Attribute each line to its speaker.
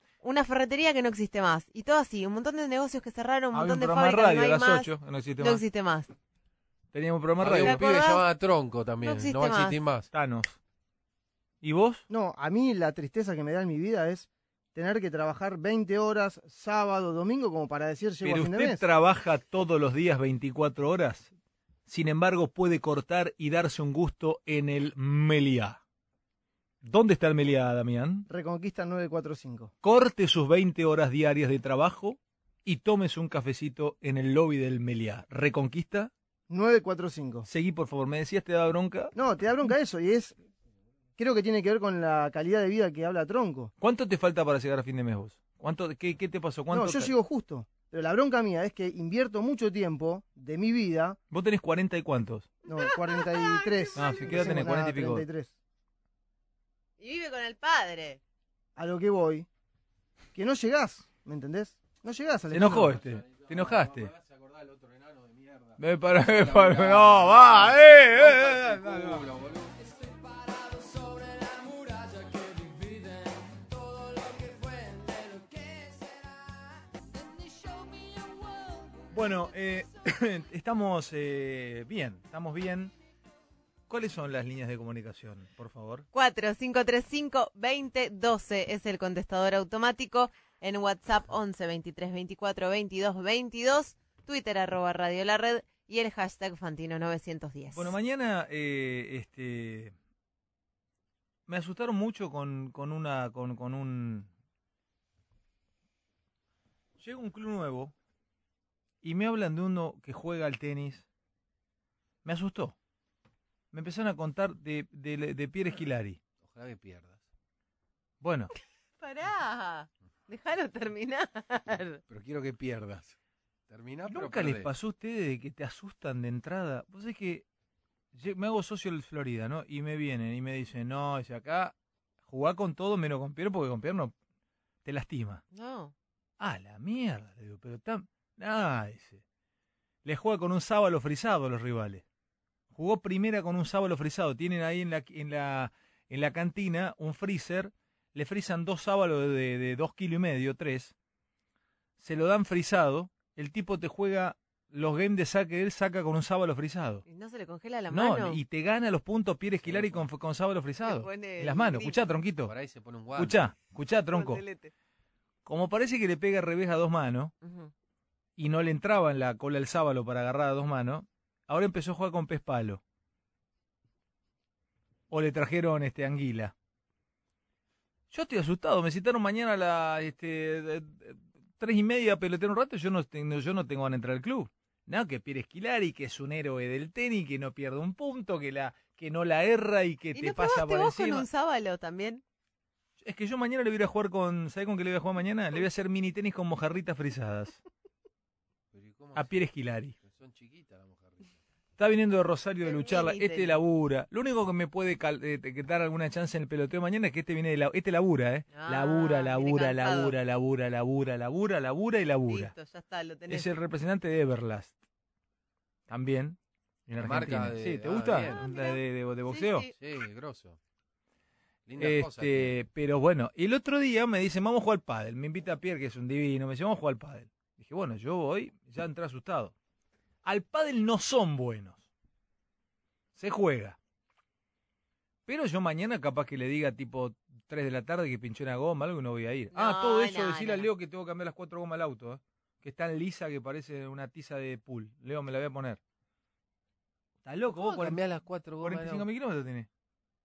Speaker 1: Una ferretería que no existe más. Y todo así, un montón de negocios que cerraron, un
Speaker 2: Había
Speaker 1: montón
Speaker 2: un
Speaker 1: de fábricas que
Speaker 2: radio
Speaker 1: no
Speaker 2: a
Speaker 1: hay
Speaker 2: las
Speaker 1: más.
Speaker 2: 8, no existe
Speaker 1: No
Speaker 2: más.
Speaker 1: existe más.
Speaker 2: Teníamos un programa radio.
Speaker 3: un pibe que llamaba Tronco también.
Speaker 1: No
Speaker 3: No va a existir
Speaker 1: más.
Speaker 3: más.
Speaker 2: Thanos. ¿Y vos?
Speaker 4: No, a mí la tristeza que me da en mi vida es tener que trabajar 20 horas sábado, domingo, como para decir llego
Speaker 2: Pero
Speaker 4: a fin de
Speaker 2: usted
Speaker 4: mes.
Speaker 2: trabaja todos los días 24 horas. Sin embargo, puede cortar y darse un gusto en el Meliá. ¿Dónde está el Meliá, Damián?
Speaker 4: Reconquista 945.
Speaker 2: Corte sus 20 horas diarias de trabajo y tómese un cafecito en el lobby del Meliá. ¿Reconquista?
Speaker 4: 945.
Speaker 2: Seguí, por favor. Me decías, te da bronca.
Speaker 4: No, te da bronca eso y es. Creo que tiene que ver con la calidad de vida que habla Tronco.
Speaker 2: ¿Cuánto te falta para llegar a fin de mes vos? ¿Cuánto, qué, qué te pasó? ¿Cuánto
Speaker 4: No, yo
Speaker 2: te-
Speaker 4: sigo justo. Pero la bronca mía es que invierto mucho tiempo de mi vida.
Speaker 2: ¿Vos tenés 40 y cuántos?
Speaker 4: No, 43.
Speaker 2: Ah, sí, ¿qué edad tenés?
Speaker 4: Nada,
Speaker 2: 40 y pico.
Speaker 4: 33.
Speaker 1: Y vive con el padre.
Speaker 4: A lo que voy. Que no llegás, ¿me entendés? No llegás al
Speaker 2: Se enojó este. Te enojaste. Me para, me para- no, va, eh, eh, Bueno, eh, estamos eh, bien, estamos bien. ¿Cuáles son las líneas de comunicación, por favor?
Speaker 1: 4535-2012 es el contestador automático. En WhatsApp 11 23 24 22 22. Twitter arroba Radio La Red y el hashtag Fantino 910.
Speaker 2: Bueno, mañana eh, este me asustaron mucho con, con una con, con un llega un club nuevo y me hablan de uno que juega al tenis. Me asustó. Me empezaron a contar de, de, de Pierre Esquilari.
Speaker 3: Ojalá que pierdas.
Speaker 2: Bueno,
Speaker 1: Pará, déjalo terminar.
Speaker 3: Pero quiero que pierdas. Termina, pero
Speaker 2: ¿nunca les pasó a ustedes de que te asustan de entrada? Vos es que me hago socio del Florida, ¿no? Y me vienen y me dicen, no, dice acá, jugá con todo menos con Pierre porque con Pierre no te lastima.
Speaker 1: No.
Speaker 2: Ah, la mierda, le digo, pero tan... Ah, dice. Le juega con un sábalo frisado a los rivales. Jugó primera con un sábalo frisado. Tienen ahí en la, en la, en la cantina un freezer. Le frisan dos sábalos de, de dos kilos y medio, tres. Se lo dan frisado. El tipo te juega los games de saque. Él saca con un sábalo frisado.
Speaker 1: ¿Y no se le congela la
Speaker 2: No,
Speaker 1: mano?
Speaker 2: y te gana los puntos Pierre Esquilari con, con sábalo frisado. En las manos. Escuchá, tronquito.
Speaker 3: Por ahí se pone un guante.
Speaker 2: Escuchá, escuchá, tronco.
Speaker 1: Guantelete.
Speaker 2: Como parece que le pega al revés a dos manos. Y no le entraba en la cola el sábalo para agarrar a dos manos, ahora empezó a jugar con pez palo. O le trajeron este anguila. Yo estoy asustado, me citaron mañana a las este, tres y media a pelotear un rato, yo no tengo, yo no tengo ganas de entrar al club. No, que Pierre Esquilari, que es un héroe del tenis, que no pierde un punto, que la, que no la erra y que
Speaker 1: ¿Y
Speaker 2: te
Speaker 1: no
Speaker 2: pasa por
Speaker 1: vos
Speaker 2: encima.
Speaker 1: con un sábalo también?
Speaker 2: Es que yo mañana le voy a jugar con. ¿Sabés con qué le voy a jugar mañana? Le voy a hacer mini tenis con mojarritas frisadas.
Speaker 3: Pero ¿y cómo
Speaker 2: A? Pierre Esquilari.
Speaker 3: Son chiquitas las mojarritas.
Speaker 2: Está viniendo de Rosario de lucharla. Este labura. Lo único que me puede eh, que dar alguna chance en el peloteo mañana es que este viene de la, este labura, ¿eh?
Speaker 1: Ah,
Speaker 2: labura, labura, labura, labura, labura, labura, labura y labura.
Speaker 1: Listo, ya está, lo tenés.
Speaker 2: Es el representante de Everlast. También. En
Speaker 3: La
Speaker 2: Argentina.
Speaker 3: marca de-
Speaker 2: sí, ¿te
Speaker 3: ah,
Speaker 2: gusta?
Speaker 1: Ah,
Speaker 2: de,
Speaker 1: mira.
Speaker 2: de- de- de
Speaker 1: Sí,
Speaker 2: boxeo.
Speaker 1: sí.
Speaker 3: Sí, grosso. Cosas.
Speaker 2: Este, pero bueno, el otro día me dicen, vamos a jugar al pádel. Me invita Pierre, que es un divino, me dice, vamos a jugar al pádel. Dije, bueno, yo voy, ya entré asustado. Al pádel no son buenos. Se juega. Pero yo mañana capaz que le diga tipo 3 de la tarde que pinché una goma, algo y no voy a ir. ah, todo eso,
Speaker 1: no,
Speaker 2: decirle a. Leo que tengo que cambiar las cuatro gomas al auto, ¿eh? que es tan lisa que parece una tiza de pool. Leo, me la voy a poner. ¿Estás loco? Vos
Speaker 3: ¿Cómo cambiás las cuatro gomas?
Speaker 2: 45 mil kilómetros tenés.